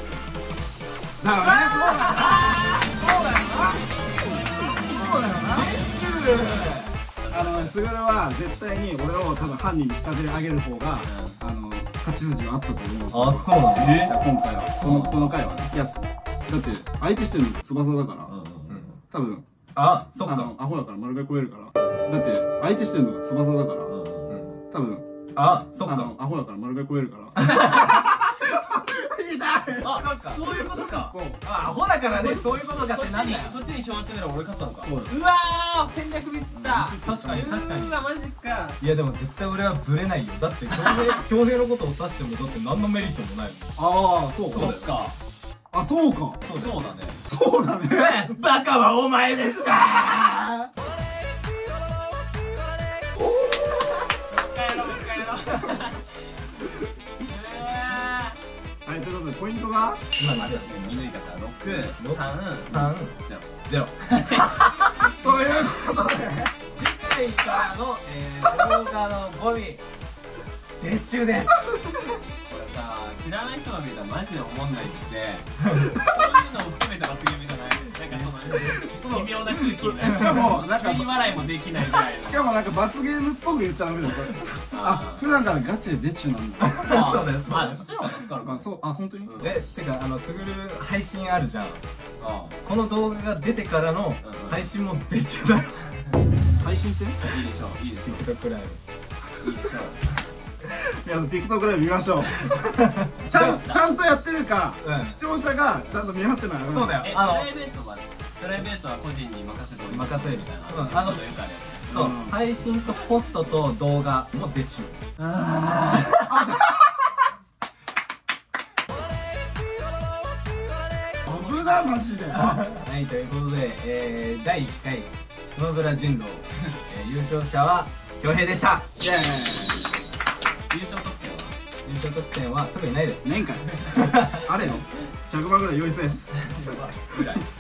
だからねそうだよなそうだよなそうだよなあのスグルは絶対に俺を多分犯人に仕立て上げる方があの勝ち筋はあったと思うあそうなのいや今回はこのこの回はねいやだって相手してるの翼だからうんうん多分あそっかあのアホだから丸べこえるからだって相手してるのが翼だからうんうん多分あそっか。あのアホだから丸べこえるから。痛 いあそういうことか。そう。あアホだからね。そういうことかそってなんだよ。にそっちに票集めたら俺勝ったのか。そうだ。うわー戦略ミスった。確かに確かに。うわマジか。いやでも絶対俺はブレないよ。だって恭平恭平のことを指してもだって何のメリットもないああそう。かそっか。あそうか。そうだね。そうだね。バカはお前でしたはいということでポイントが？今まで見抜いたから六。三。3ゼロ。ゼロ。ということで。次回からの、えー、動画の語尾で中です知らない人が見たらマジで思んないって。そういうのを含めた罰ゲームじゃない。なんかその微妙な空気にな。るしかもなんか笑いもできない。ぐらいのしかもなんか罰ゲームっぽく言っちゃダメだよ。これあ普段からガチでベチュなんだあそうです。あそっちの方が助かるか。あそう。あ本当に？うん。でてかあのすぐる配信あるじゃん。あこの動画が出てからのうん。配信も出ちゃだよ 配信って？いいいでしょ。ういいでしょ。TikTok ライういいでしょうや TikTok ライブ見ましょう。ちゃんちゃんとやってるかうん。視聴者がちゃんと見張ってない。そうだよ。えプあのライベートはプライベートは個人に任せております任せるみたいなうんあのよ。くあるやそう、うん。配信とポストと動画も出ちあ危なマジではいということで、えー、第1回スノブラ人狼、えー、優勝者は恭平でした。イエーイ優勝得点は優勝得点は特にないです。年間。あれよ100万ぐらい用意せぐらい。